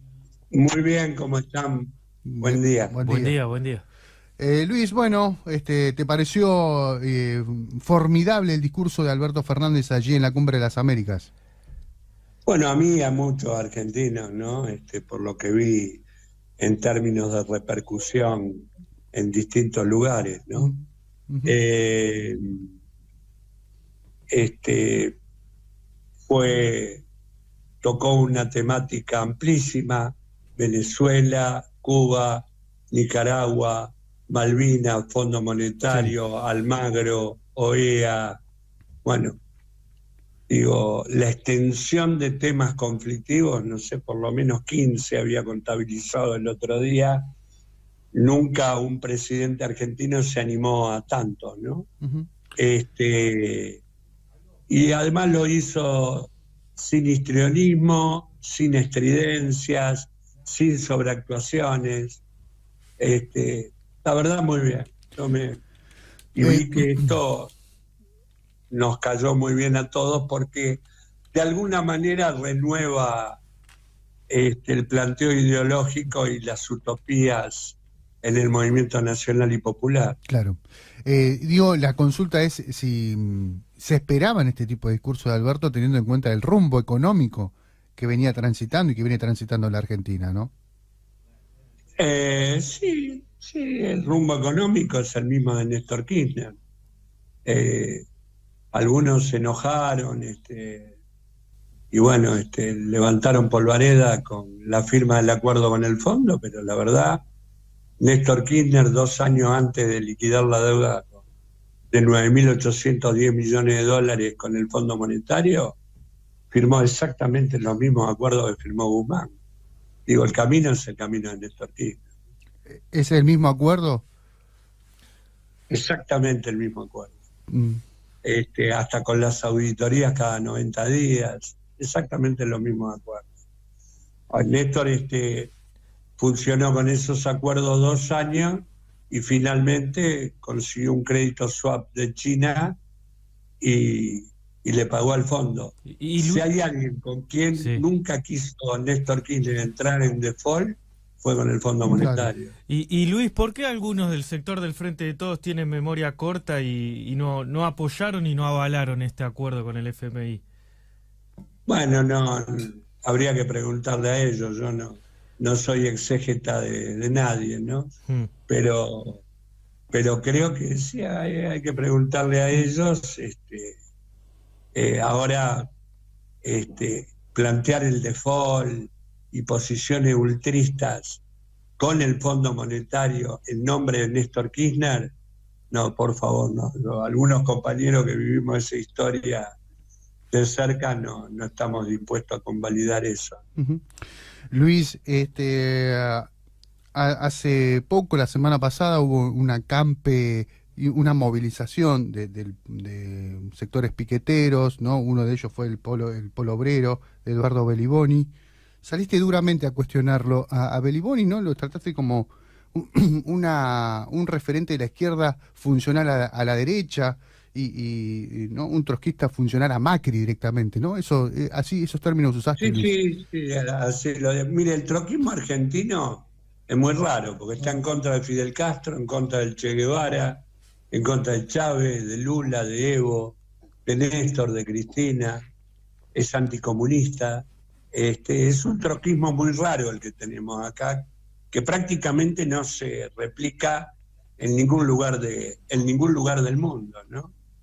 Muy bien, ¿cómo están? Buen día. Buen día, buen día. Eh, Luis, bueno, este, ¿te pareció eh, formidable el discurso de Alberto Fernández allí en la Cumbre de las Américas? Bueno, a mí, a muchos argentinos, ¿no? Este, por lo que vi en términos de repercusión en distintos lugares, ¿no? Eh, este, fue, tocó una temática amplísima, Venezuela, Cuba, Nicaragua, Malvinas, Fondo Monetario, Almagro, OEA, bueno, digo, la extensión de temas conflictivos, no sé, por lo menos 15 había contabilizado el otro día, nunca un presidente argentino se animó a tanto, ¿no? Este y además lo hizo sin histrionismo, sin estridencias, sin sobreactuaciones. Este, la verdad, muy bien. y vi que esto nos cayó muy bien a todos porque de alguna manera renueva este, el planteo ideológico y las utopías en el movimiento nacional y popular. Claro. Eh, digo, la consulta es si se esperaba en este tipo de discurso de Alberto teniendo en cuenta el rumbo económico que venía transitando y que viene transitando la Argentina, ¿no? Eh, sí, Sí, el rumbo económico es el mismo de Néstor Kirchner. Eh, algunos se enojaron este, y bueno, este, levantaron polvareda con la firma del acuerdo con el fondo, pero la verdad, Néstor Kirchner, dos años antes de liquidar la deuda de 9.810 millones de dólares con el Fondo Monetario, firmó exactamente los mismos acuerdos que firmó Guzmán. Digo, el camino es el camino de Néstor Kirchner. ¿Es el mismo acuerdo? Exactamente el mismo acuerdo. Mm. Este, hasta con las auditorías cada 90 días, exactamente lo mismo acuerdo. Néstor este, funcionó con esos acuerdos dos años y finalmente consiguió un crédito swap de China y, le pagó al fondo. ¿Y, si hay alguien con quien nunca quiso Néstor Kirchner entrar en default, fue con el Fondo Monetario. Y, Luis, ¿por qué algunos del sector del Frente de Todos tienen memoria corta y, no, no apoyaron y no avalaron este acuerdo con el FMI? Bueno, no, habría que preguntarle a ellos, yo no, no soy exégeta de, nadie, ¿no? Hmm. Pero, pero creo que sí hay, que preguntarle a ellos, este, eh, ahora, este, plantear el default, y posiciones ultristas con el Fondo Monetario en nombre de Néstor Kirchner, no, por favor, no. Algunos compañeros que vivimos esa historia de cerca no, no estamos dispuestos a convalidar eso. Luis, este, hace poco, la semana pasada, hubo una campe una movilización de, de, sectores piqueteros, ¿no? Uno de ellos fue el polo, el polo obrero, Eduardo Beliboni saliste duramente a cuestionarlo a, a Beliboni, ¿no? Lo trataste como una, un referente de la izquierda funcional a, la derecha y, ¿no? un trotskista funcional a Macri directamente, ¿no? Eso, eh, así, esos términos usaste. Sí, sí, sí, así lo mire, el troquismo argentino es muy raro, porque está en contra de Fidel Castro, en contra del Che Guevara, en contra de Chávez, de Lula, de Evo, de Néstor, de Cristina, es anticomunista, este, es un troquismo muy raro el que tenemos acá, que prácticamente no se replica en ningún lugar, de, en ningún lugar del mundo, ¿no?